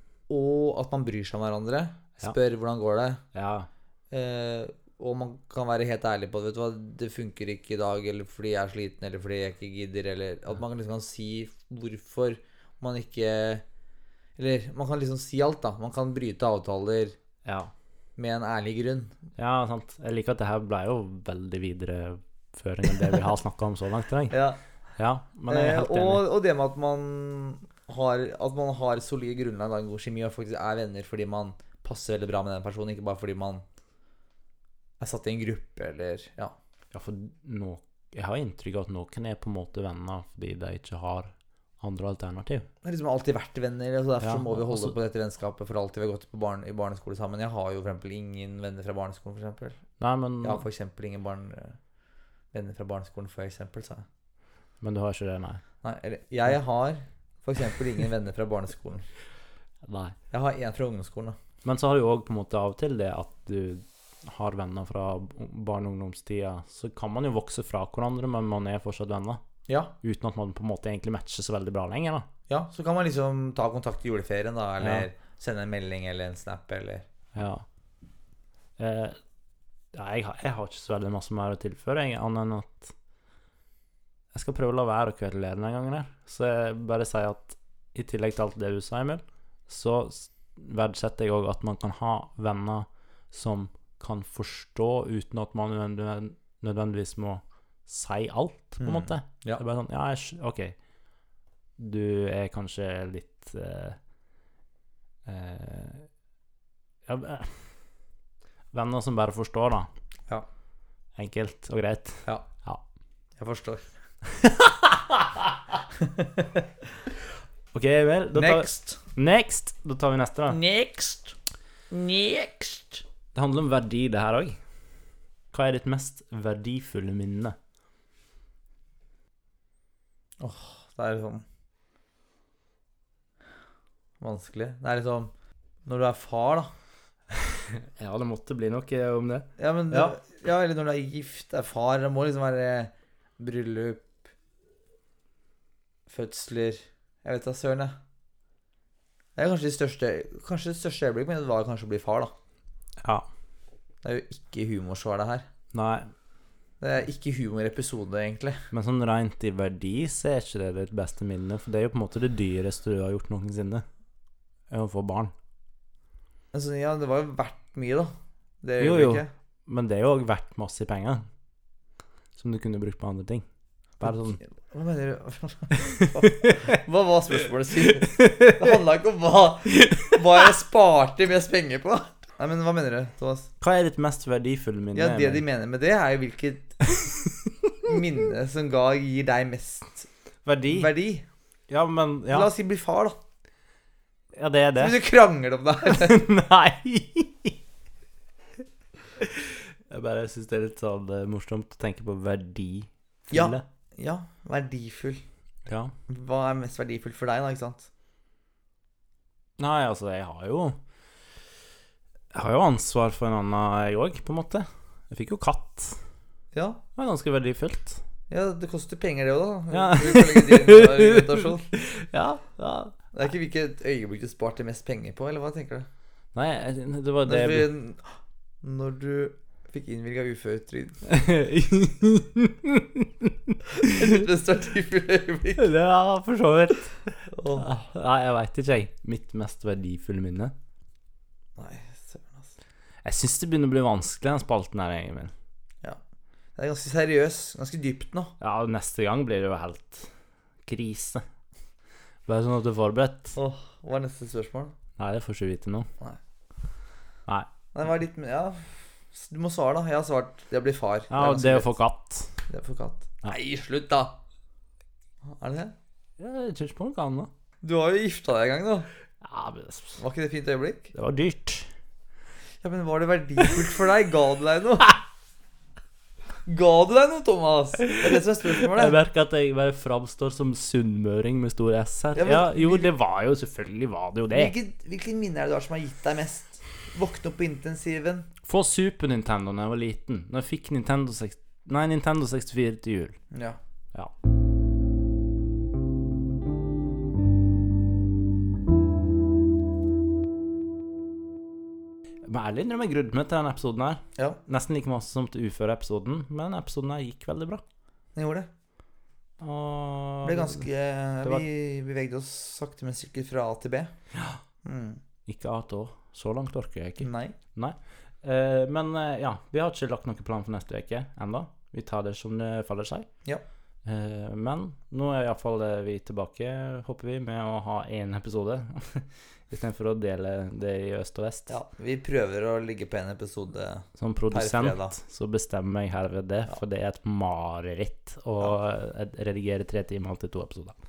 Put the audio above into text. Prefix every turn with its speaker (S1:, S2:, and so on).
S1: Og at man bryr seg om hverandre.
S2: Ja.
S1: Spør hvordan går det.
S2: Ja.
S1: Eh, og man kan være helt ærlig på det. Vet du hva, det funker ikke i dag, eller fordi jeg er sliten, eller fordi jeg ikke gidder, eller At man liksom kan si hvorfor man ikke Eller man kan liksom si alt, da. Man kan bryte avtaler
S2: ja.
S1: med en ærlig grunn.
S2: Ja, sant. Jeg liker at det her ble jo veldig videreføring enn det vi har snakka om så langt i dag.
S1: Ja.
S2: Ja, men jeg er helt
S1: eh,
S2: enig.
S1: og, og det med at man har, at man har solide grunnlag, da, en god kjemi, og faktisk er venner fordi man passer veldig bra med den personen, ikke bare fordi man er satt i en gruppe, eller Ja.
S2: Ja, for noe Jeg har inntrykk av at noen er på en måte venner fordi de ikke har andre alternativ.
S1: Vi har liksom alltid vært venner, og så derfor
S2: Ja,
S1: så må vi holde
S2: også-
S1: på dette vennskapet for alltid. Vi har gått på barn, i barneskole sammen. Jeg har jo for eksempel ingen venner fra barneskolen, for eksempel.
S2: Nei, men,
S1: Jeg har for eksempel ingen barn, eh, venner fra barneskolen, for eksempel, sa jeg.
S2: men du har ikke det, nei?
S1: Nei, eller jeg har for eksempel ingen venner fra barneskolen.
S2: Nei.
S1: Jeg har én fra ungdomsskolen, da.
S2: Men så har du òg på en måte av og til det at du har venner fra barne- og ungdomstida. Så kan man jo vokse fra hverandre, men man er fortsatt venner.
S1: Ja,
S2: Uten at man på en måte egentlig matcher så veldig bra lenger, da.
S1: ja, så kan man liksom ta kontakt i juleferien, da, eller sende en melding eller en snap, eller
S2: Ja. Eh, ja, jeg, har, jeg har ikke så veldig masse mer å tilføre, jeg, annet enn at jeg skal prøve å la være å kverulere denne gangen her. Så jeg bare sier at i tillegg til alt det du sa, Emil, så s- verdsetter jeg òg at man kan ha venner som kan forstå uten at man nødvendig- nødvendigvis må si alt, på en
S1: Mm.
S2: måte.
S1: Ja.
S2: Det er bare sånn Ja, jeg, skj- OK. Du er kanskje litt eh, eh, ja, eh, Venner som bare forstår, da.
S1: Ja.
S2: Enkelt og greit.
S1: Jeg forstår.
S2: OK, vel. Da tar
S1: Next!
S2: Vi, next! Da tar vi neste, da.
S1: Next! Next!
S2: Det handler om verdi, det her òg. Hva er ditt mest verdifulle minne?
S1: Det er liksom Vanskelig. Det er liksom Når du er far, da.
S2: Ja, det måtte bli noe eh, om det.
S1: Ja, men
S2: Ja.
S1: ja, eller når du er gift, er far Det må liksom være bryllup Fødsler Jeg vet da søren, jeg. Det er kanskje det største Kanskje det største øyeblikket mitt var kanskje å bli far, da.
S2: Ja.
S1: Det er jo ikke humorsvar, det her.
S2: Nei,
S1: Det er ikke humorepisode, egentlig.
S2: men sånn rent i verdi så er ikke det ditt beste minne, for det er jo på en måte det dyreste du har gjort noensinne. Er å få barn.
S1: Altså, ja, det var jo verdt mye, da. Det
S2: Jo, jo.
S1: øyeblikket.
S2: Men det er jo òg verdt masse penger. Som du kunne brukt på andre ting. Bare sånn
S1: Hva mener du? Hva var spørsmålet sitt? Det handla ikke om hva, hva jeg sparte mest penger på. Nei, men hva mener du, Thomas?
S2: Hva er ditt mest verdifulle minne?
S1: Ja, det de
S2: Emil?
S1: mener med det, er jo hvilket minne som ga, gir deg mest
S2: Verdi?
S1: verdi.
S2: Ja, men
S1: La
S2: ja.
S1: oss si bli far, da.
S2: ja, det er
S1: Så
S2: det.
S1: begynner du å krangle om det her.
S2: Nei! Jeg bare syns det er litt sånn eh, morsomt å tenke på verdifulle.
S1: Ja, verdifull.
S2: ja.
S1: Hva er mest verdifullt for deg, da, ikke sant?
S2: Nei, altså, jeg har jo Jeg har jo ansvar for en annen, jeg òg, på en måte. Jeg fikk jo katt.
S1: Ja,
S2: Det var ganske verdifullt.
S1: ja det koster penger, det òg, da.
S2: Ja.
S1: Du kan legge det inn i argumentasjon.
S2: Ja, ja.
S1: Det er ikke hvilket øyeblikk du sparte mest penger på, eller hva tenker du?
S2: Nei, jeg- det var det
S1: Når
S2: jeg
S1: du, når du fikk innvilga uføretrygd Det mest verdifulle øyeblikk.
S2: Ja, for så vidt.
S1: Åh,
S2: Nei, jeg veit ikke, jeg. Mitt mest verdifulle minne.
S1: nei, søren, altså.
S2: Jeg syns det begynner å bli vanskelig, den spalten her, Emil.
S1: Det er ganske seriøs. Ganske dypt nå.
S2: Ja, neste gang blir det jo helt krise. Bare sånn at du er forberedt.
S1: Åh, hva er neste spørsmål?
S2: Nei, det får du ikke vite nå.
S1: Nei, hva er ditt Ja, s- du må svare, da. Jeg har svart jeg blir far.
S2: Ja, og
S1: ganske
S2: det å
S1: lett.
S2: få katt.
S1: Det er for katt.
S2: Ja.
S1: Nei, slutt, da! Er det det?
S2: Ja, jeg tror ikke på noe annet.
S1: Du har jo gifta deg en gang, da.
S2: Ja, men det
S1: Var ikke det et fint øyeblikk?
S2: var dyrt.
S1: Ja, Men var det verdifullt for deg? Ga det deg noe? Ga det deg noe, Thomas? Det er det som er
S2: Jeg
S1: spørsmålet.
S2: merker at jeg bare framstår som sunnmøring med stor S her.
S1: Ja,
S2: Ja,
S1: men-
S2: jo, det var jo selvfølgelig var det jo det.
S1: Hvilke, hvilke minner er det du har som har gitt deg mest? Våkne opp på intensiven.
S2: Få Super Nintendo da jeg var liten. Når jeg fikk Nintendo, 6... Nei, Nintendo 64 til jul.
S1: Ja.
S2: Ja. Jeg må ærlig innrømme jeg grudde meg til denne episoden her.
S1: Ja,
S2: Nesten like masse som til uføre-episoden, men episoden her gikk veldig bra.
S1: den gjorde det.
S2: Og
S1: Det ble ganske eh,
S2: var-
S1: Vi bevegde oss sakte, men sikkert fra A til B. Mm.
S2: Ikke A til Å. Så langt orker jeg ikke.
S1: Nei.
S2: Eh, men eh, ja, vi har ikke lagt noen plan for neste uke ennå. Vi tar det som det faller seg.
S1: Ja.
S2: Eh, Men nå er iallfall eh, vi tilbake, håper vi, med å ha én episode. Istedenfor å dele det i øst og vest.
S1: Ja, vi prøver å ligge på en episode.
S2: Som
S1: fredag.
S2: produsent så bestemmer jeg herved det,
S1: Ja.
S2: for det er et mareritt å eh, redigere tre timer til to episoder.